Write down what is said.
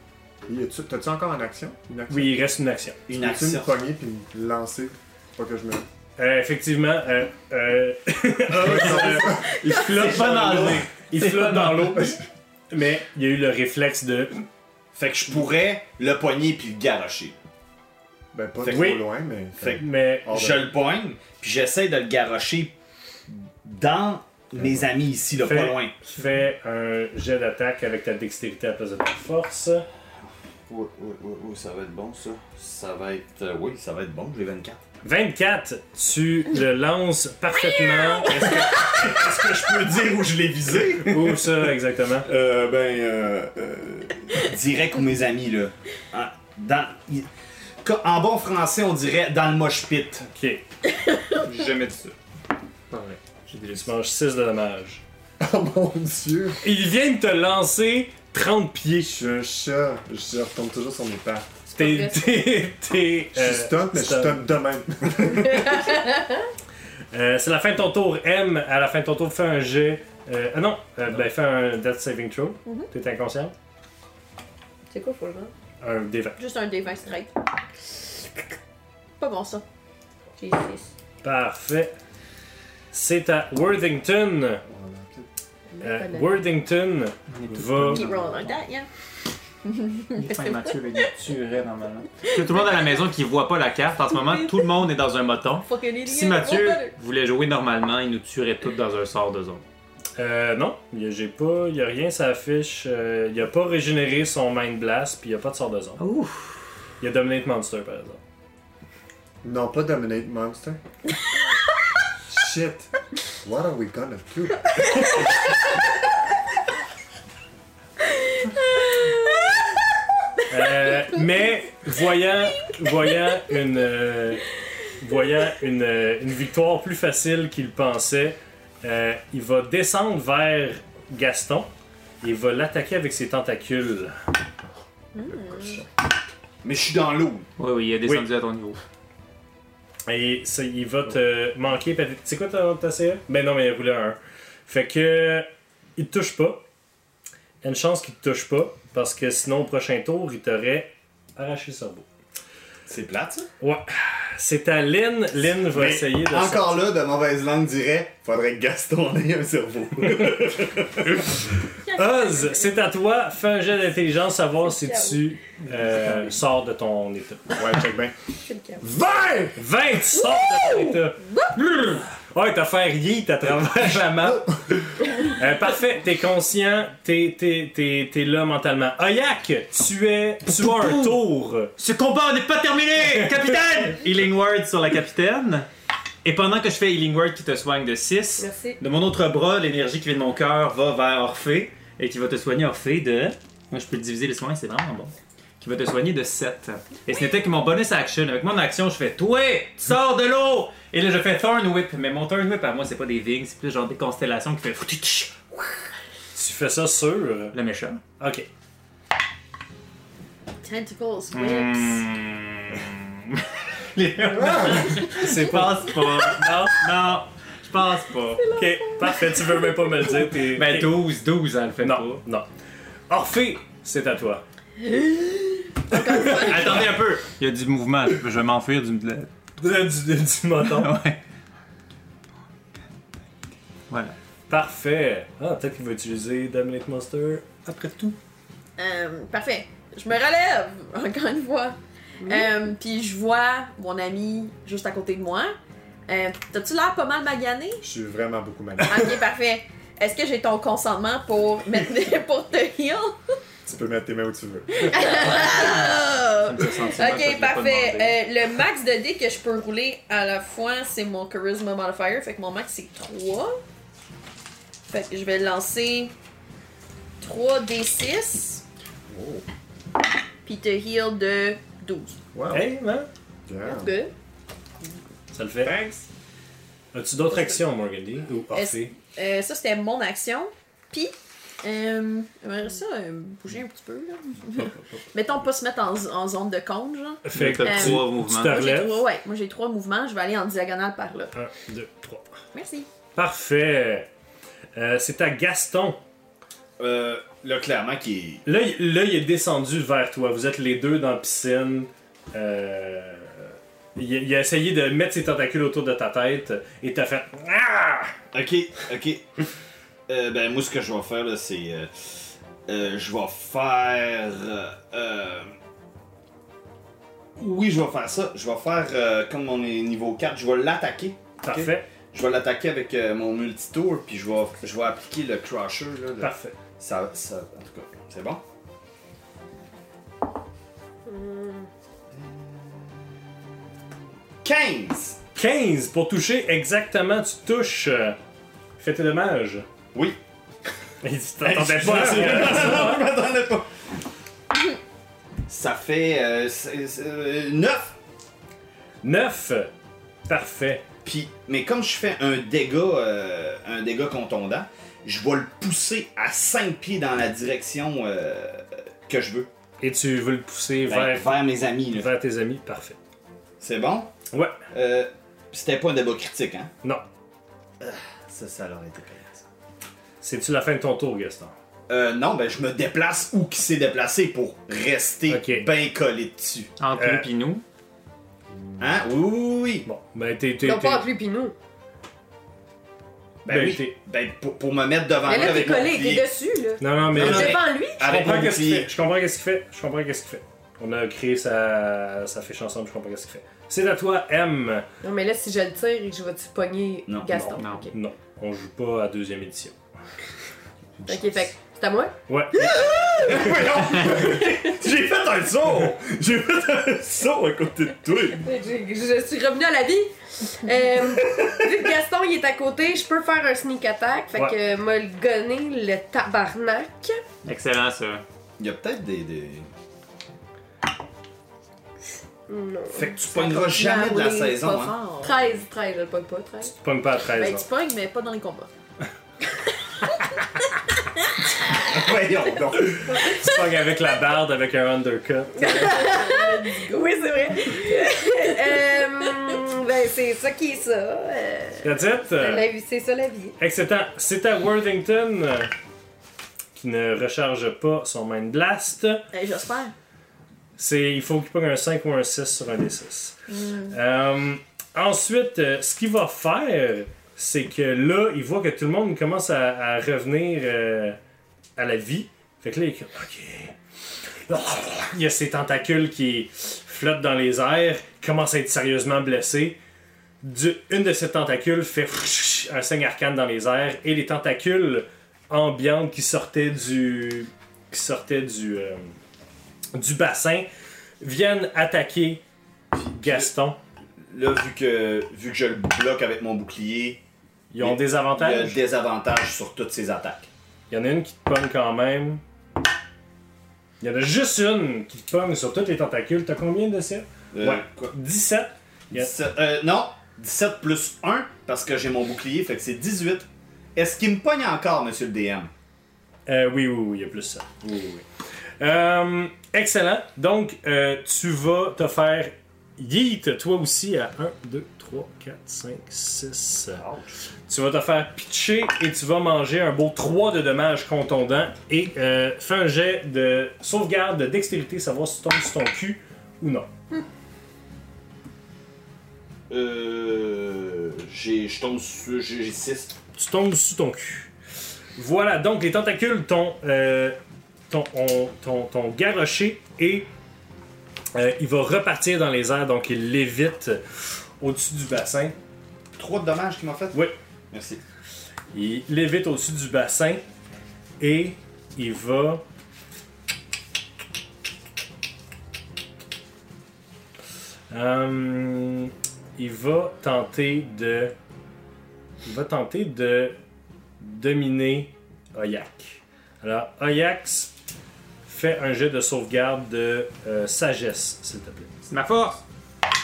y a-tu- T'as-tu encore une action Une action Oui, il reste une action. Une Peux-tu action. me pogner puis me lancer Pas que je me. ben, Euh, effectivement, euh, euh, euh, il flotte pas dans l'eau. Il flotte dans l'eau. Mais il y a eu le réflexe de. Fait que je pourrais le poigner puis le garrocher. Ben, pas Fait que trop oui. loin, mais. Fait que- Mais Ah, ben. je le poigne, puis j'essaie de le garrocher dans mes amis ici, là, pas Fais- loin. Fais un jet d'attaque avec ta dextérité à la place de ta force. Oui, oui, oui, oui, ça va être bon, ça. Ça va être. euh, oui, ça va être bon, j'ai 24. 24, tu le lances parfaitement. Est-ce que- Est-ce que je peux dire où je l'ai visé Où ça exactement? Euh, ben. Euh, euh, direct ou mes amis, là. En- Dans. il- co- En bon français, on dirait dans le moche pit. Ok, Ah J'ai jamais dit ça. Pas vrai. J'ai déjà dit tu manges 6 de dommages. Oh mon dieu! Il vient de te lancer 30 pieds. Je suis un chat, je retombe toujours sur mes pattes. T'es. t'es- t'es, Je euh, suis stop, mais je stun. stop de même. Euh, c'est la fin de ton tour. M, à la fin de ton tour, fais un jet. Euh, ah non, euh, ben fais un Death Saving Throw. T'es inconscient. C'est quoi, faut le rendre? Un D20. Juste un des 20 straight. Pas bon ça. J'ai Euh, six. Parfait. C'est à Worthington. Euh, Worthington Oh. va. Keep rolling like that, yeah. Enfin, Mathieu, là, il tuerait normalement. Tout le monde à la maison qui voit pas la carte, en ce moment, tout le monde est dans un moton. Fucking idiot. Si Mathieu Oh, better. voulait jouer normalement, il nous tuerait tous dans un sort de zone. Euh, non, y a- j'ai pas. Y a rien, ça affiche. Euh, y a pas régénéré son Mind Blast, puis y a pas de sort de zone. Ouf! Y a Dominate Monster par exemple. Non, pas Dominate Monster. Shit. What are we gonna do? Euh, mais voyant, voyant une, euh, voyant une, euh, une victoire plus facile qu'il pensait, euh, il va descendre vers Gaston. Il va l'attaquer avec ses tentacules. Mais je suis dans l'eau. Oui, oui, il est descendu à ton niveau. Et ça, il va te manquer. peut-être- C'est quoi ta, ta CA? Ben non, mais il a roulé un. Fait que. Il te touche pas. Il y a une chance qu'il te touche pas. Parce que sinon, au prochain tour, il t'aurait arraché le cerveau. C'est plate, ça Ouais. C'est à Lynn. Lynn va Mais essayer de. Encore là, de mauvaise langue dirait, faudrait que Gaston ait un cerveau. Oz, c'est à toi. Fais un jet d'intelligence, savoir si tu euh, sors de ton état. ouais, check bien. C'est le cas. 20! 20, tu sors de ton état. Brrr. Ouais, t'as fait rien à travers la map. Euh, parfait, t'es conscient, t'es, t'es, t'es, t'es là mentalement. Ayak, tu es, tu as un tour. Ce combat n'est pas terminé, capitaine! Healing Word sur la capitaine. Et pendant que je fais Healing Word qui te soigne de 6, Merci. de mon autre bras, l'énergie qui vient de mon cœur va vers Orphée et qui va te soigner Orphée de. Moi, je peux le diviser les soins, c'est vraiment bon. Qui va te soigner de 7. Et ce n'était que mon bonus action. Avec mon action, je fais Toi, tu sors de l'eau! Et là, je fais Thorn Whip. Mais mon Thorn Whip, à moi, c'est pas des vignes, c'est plus genre des constellations qui fait Tu fais ça sur. euh, Le méchant. Ok. Tentacles, whips. Les- C'est Je pense pas. Non. Non, je pense pas. Ok, Eh, parfait, tu veux même pas me le dire. T'es, Ben t'es- 12, 12, elle le fait Non, non. Orphée, c'est à toi. pas. Attendez un peu. Il y a du mouvement, je vais m'enfuir du... Du, Euh, du, du menton. Ouais. Voilà. Parfait. Ah, peut-être qu'il va utiliser Dominate Monster après tout. Euh, parfait. Je me relève, encore une fois. Euh, Puis je vois mon ami juste à côté de moi. Euh, T'as-tu l'air pas mal magané? Je suis vraiment beaucoup malade. Ok, parfait. Est-ce que j'ai ton consentement pour, mettre- pour te heal? tu peux mettre tes mains où tu veux. Ah! me fait sentir mal parce que je l'ai Ok, pas parfait. demandé. Euh, le max de dés que je peux rouler à la fois, c'est mon Charisma Modifier. Fait que mon max, c'est 3. Fait que je vais lancer 3 D6. Oh, Puis te heal de 12. wow. Hey, man. Damn. Good. Ça le fait. Thanks. As-tu d'autres actions, Morgan D? Ou ah, Orphée? Euh, ça, c'était mon action. Puis, euh, j'aimerais ça euh, bouger un petit peu. Là. Mettons, pas se mettre en, en zone de compte, genre. Fait que Euh, T'as tu, trois tu mouvements. te Moi, j'ai relèves. trois, ouais, moi, j'ai trois mouvements. Je vais aller en diagonale par là. 1, 2, 3. Merci. Parfait. Euh, c'est à Gaston. Euh, là, clairement, qui Là, il- là, il est descendu vers toi. Vous êtes les deux dans la piscine. Euh, il, il a essayé de mettre ses tentacules autour de ta tête et t'as fait. Ah! Ok, ok. Euh, ben, moi, ce que je vais faire, là, c'est. euh, euh, je vais faire. euh, euh, Oui, je vais faire ça. Je vais faire. euh, comme on est niveau 4, je vais l'attaquer. Parfait. Je vais l'attaquer avec euh, mon multitour, puis je vais, je vais appliquer le crusher. Là, le- Parfait. Ça, ça, en tout cas, c'est bon. Hmm. 15! 15 pour toucher exactement, tu touches. euh, Fais tes dommages. Oui. Il dit, T'entendais pas hein. à Hey, je- ça. Non, je m'attendais pas. Ça fait euh, 9! 9. Parfait. Puis, mais comme je fais un dégât, euh, un dégât contondant, je vais le pousser à 5 pieds dans la direction euh, que je veux. Et tu veux le pousser Ben, vers, vers mes amis. là. vers tes amis. Parfait. C'est bon? Ouais. Euh, C'était pas un débat critique, hein? Non. Euh, Ça, ça leur été payant, ça. C'est-tu la fin de ton tour, Gaston? Euh, non, ben je me déplace où qui s'est déplacé pour rester Ok. bien collé dessus. Entre Euh, lui pis nous. Hein? Oui, oui, oui. Bon, ben t'es. t'es- Non, t'es- pas entre lui pis nous. Ben, Ben, oui. t'es- Ben, pour, pour me mettre devant Mais lui là, t'es avec mon collé, bouclier. t'es dessus, là. Non, non, mais. Non, non, je mais- Devant lui. Avec comprends mon qu'est-ce qu'il bouclier. fait. Je comprends qu'est-ce qu'il fait. Je comprends qu'est-ce qu'il fait. On a créé sa, sa fiche ensemble, je comprends qu'est-ce qu'il fait. C'est à toi, M. Non, mais là, si je le tire et que je vais-tu pogner Non, Gaston? non, non. Ok, Non, on joue pas à deuxième édition. Ok, fait que c'est à moi? Ouais. J'ai fait un saut! J'ai fait un saut à côté de toi! Je, je suis revenue à la vie. Euh, vu que Gaston il est à côté, je peux faire un sneak attack. Fait Ouais. que euh, m'a le gonné le tabarnak. Excellent ça. Il y a peut-être des. des- Non. Fait que tu pogneras jamais de la saison, hein? 13, 13, je le pogne pas, 13. Tu pognes pas à 13 Ben, ans. tu pognes, mais pas dans les combats. Voyons donc! Tu pognes avec la barde, avec un undercut. Oui, c'est vrai. Euh, ben, c'est ça qui est ça. Euh, That's it. la vie- c'est ça la vie. Excellent. C'est à Worthington euh, qui ne recharge pas son Mind Blast. Eh, J'espère. C'est, il faut qu'il pogne un 5 ou un 6 sur un des 6. Euh, ensuite, euh, ce qu'il va faire, c'est que là, il voit que tout le monde commence à, à revenir euh, à la vie. Fait que là, il est comme, OK. Il y a ses tentacules qui flottent dans les airs, il commence à être sérieusement blessé. Du- une de ses tentacules fait un signe arcane dans les airs et les tentacules ambiantes qui sortaient du. qui sortaient du. euh, du bassin viennent attaquer Gaston. Là, vu que, vu que je le bloque avec mon bouclier, Ils ont Il- des il y a avantages. des avantages sur toutes ses attaques. Il y en a une qui te pogne quand même. Il y en a juste une qui te pogne sur toutes les tentacules. T'as combien de ça? Euh, Ouais. quoi? 17. Yeah. 17 euh, non, 17 plus 1, parce que j'ai mon bouclier, fait que c'est 18. Est-ce qu'il me pogne encore, monsieur le DM? Euh, oui, oui, oui, il y a plus ça. Oui, oui, oui. Euh, excellent. Donc, euh, tu vas te faire yeet, toi aussi, à 1, 2, 3, 4, 5, 6. Tu vas te faire pitcher et tu vas manger un beau 3 de dommages contondants. Et euh, fais un jet de sauvegarde, de dextérité, savoir si tu tombes sur ton cul ou non. Euh. J'ai. Je tombe sur. J'ai 6. tu tombes sous ton cul. Voilà, donc les tentacules t'ont euh, t'ont- ont- t'ont- t'ont garoché et euh, il va repartir dans les airs, donc il lévite au-dessus du bassin. 3 de dommages qu'il m'a fait? Oui, Merci. il lévite au-dessus du bassin et il va. Hum, il va tenter de. Il va tenter de dominer Oyak. Alors, Oyak s- fait un jet de sauvegarde de euh, sagesse, s'il te plaît. C'est ma force.